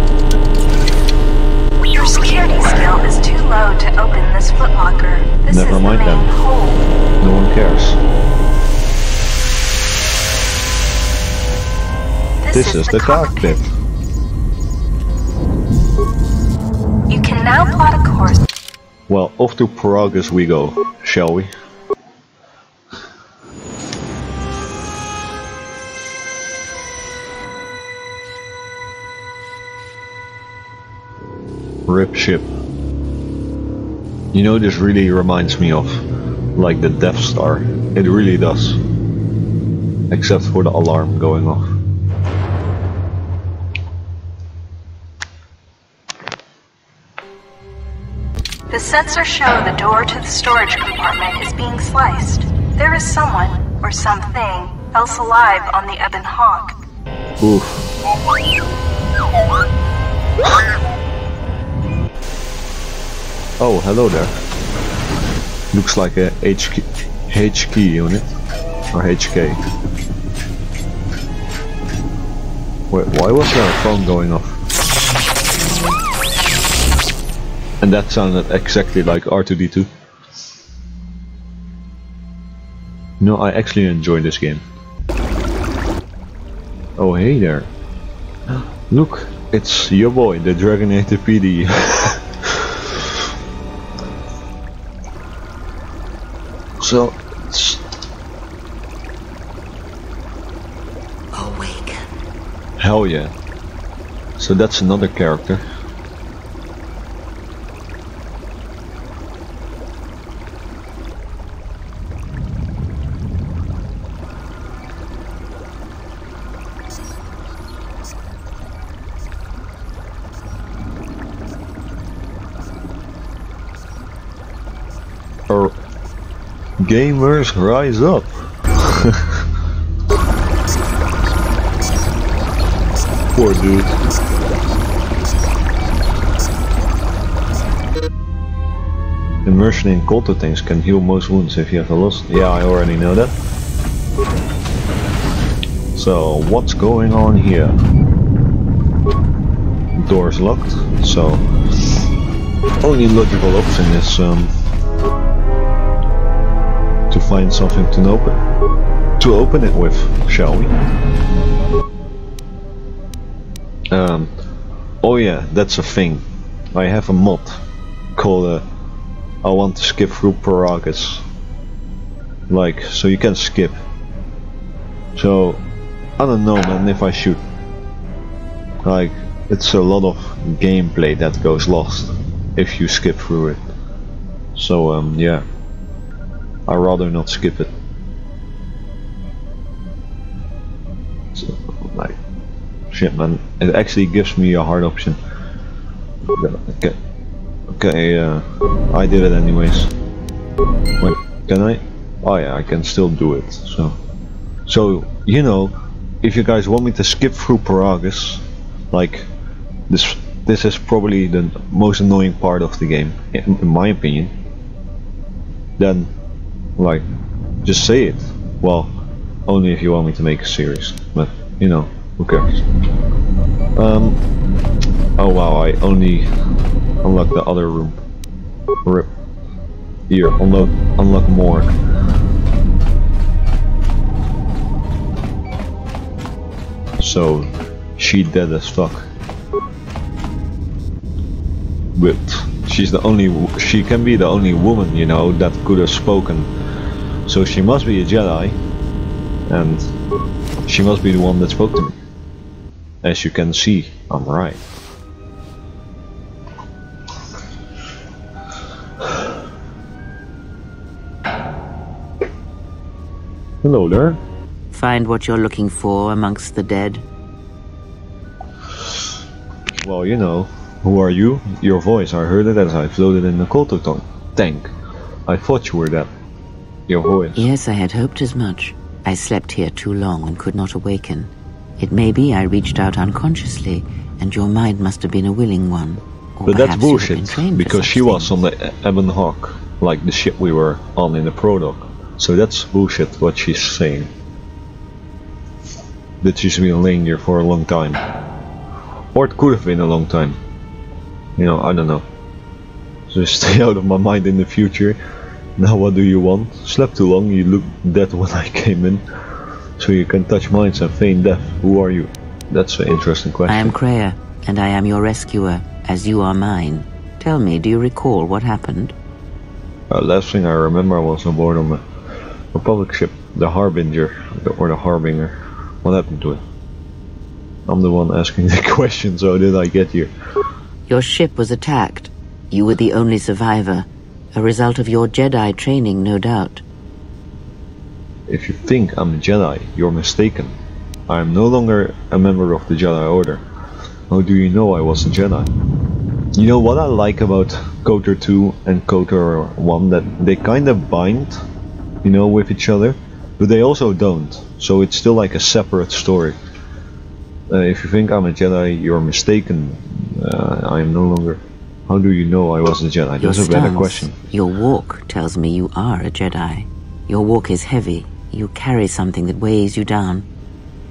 Your security skill is too low to open this footlocker. This Never is mind the main then. hold. No one cares. This is the cockpit. You can now plot a course. Well, off to Prague as we go, shall we? Rip ship. You know, this really reminds me of, like, the Death Star. It really does. Except for the alarm going off. The sensors show the door to the storage compartment is being sliced. There is someone, or something, else alive on the Ebon Hawk. Oof. Oh, hello there. Looks like a HK, HK unit. Or HK. Wait, why was there a phone going off? And that sounded exactly like R2D2. No, I actually enjoy this game. Oh, hey there. Look, it's your boy, the Dragonnator PD. so, it's Awaken. hell yeah. So that's another character. Gamers rise up. Poor dude. Immersion in cold things can heal most wounds if you have a loss. Yeah, I already know that. So, what's going on here? Door's locked, so only logical option is um, find something to open to open it with, shall we? Um, oh yeah, that's a thing. I have a mod called uh, I want to skip through Peragus. Like, so you can skip. So, I don't know man if I should. Like, it's a lot of gameplay that goes lost if you skip through it. So, um, yeah. I rather not skip it. So, like, shit man, it actually gives me a hard option. Okay, okay, uh, I did it anyways. Wait, can I? Oh yeah, I can still do it, so. So, you know, if you guys want me to skip through Peragus, like, this this is probably the most annoying part of the game, in my opinion, then, like, just say it. Well, only if you want me to make a series, but, you know, who cares. Um, oh wow, I only unlocked the other room. Rip. Here, unlock, unlock more. So, she dead as fuck. But she's the only, she can be the only woman, you know, that could have spoken. So she must be a Jedi, and she must be the one that spoke to me. As you can see, I'm right. Hello there. Find what you're looking for amongst the dead? Well, you know, who are you? Your voice, I heard it as I floated in the Kolto tank. I thought you were that. Your voice. Yes, I had hoped as much. I slept here too long and could not awaken. It may be I reached out unconsciously, and your mind must have been a willing one. Or but that's bullshit, because she things. was on the Ebon Hawk, like the ship we were on in the Prologue. So that's bullshit what she's saying. That she's been laying here for a long time. Or it could have been a long time. You know, I don't know. So stay out of my mind in the future. Now what do you want? Slept too long, you look dead when I came in. So you can touch minds and feign death. Who are you? That's an interesting question. I am Kreia, and I am your rescuer, as you are mine. Tell me, do you recall what happened? Uh, last thing I remember I was on board on a Republic ship, the Harbinger, or the Harbinger. What happened to it? I'm the one asking the question, so did I get here? Your ship was attacked. You were the only survivor. A result of your Jedi training, no doubt. If you think I'm a Jedi, you're mistaken. I am no longer a member of the Jedi Order. How do you know I was a Jedi? You know what I like about KOTOR 2 and KOTOR 1? That they kind of bind, you know, with each other, but they also don't. So it's still like a separate story. Uh, if you think I'm a Jedi, you're mistaken. Uh, I am no longer. How do you know I was a Jedi? Your That's a better question. Your walk tells me you are a Jedi. Your walk is heavy, you carry something that weighs you down.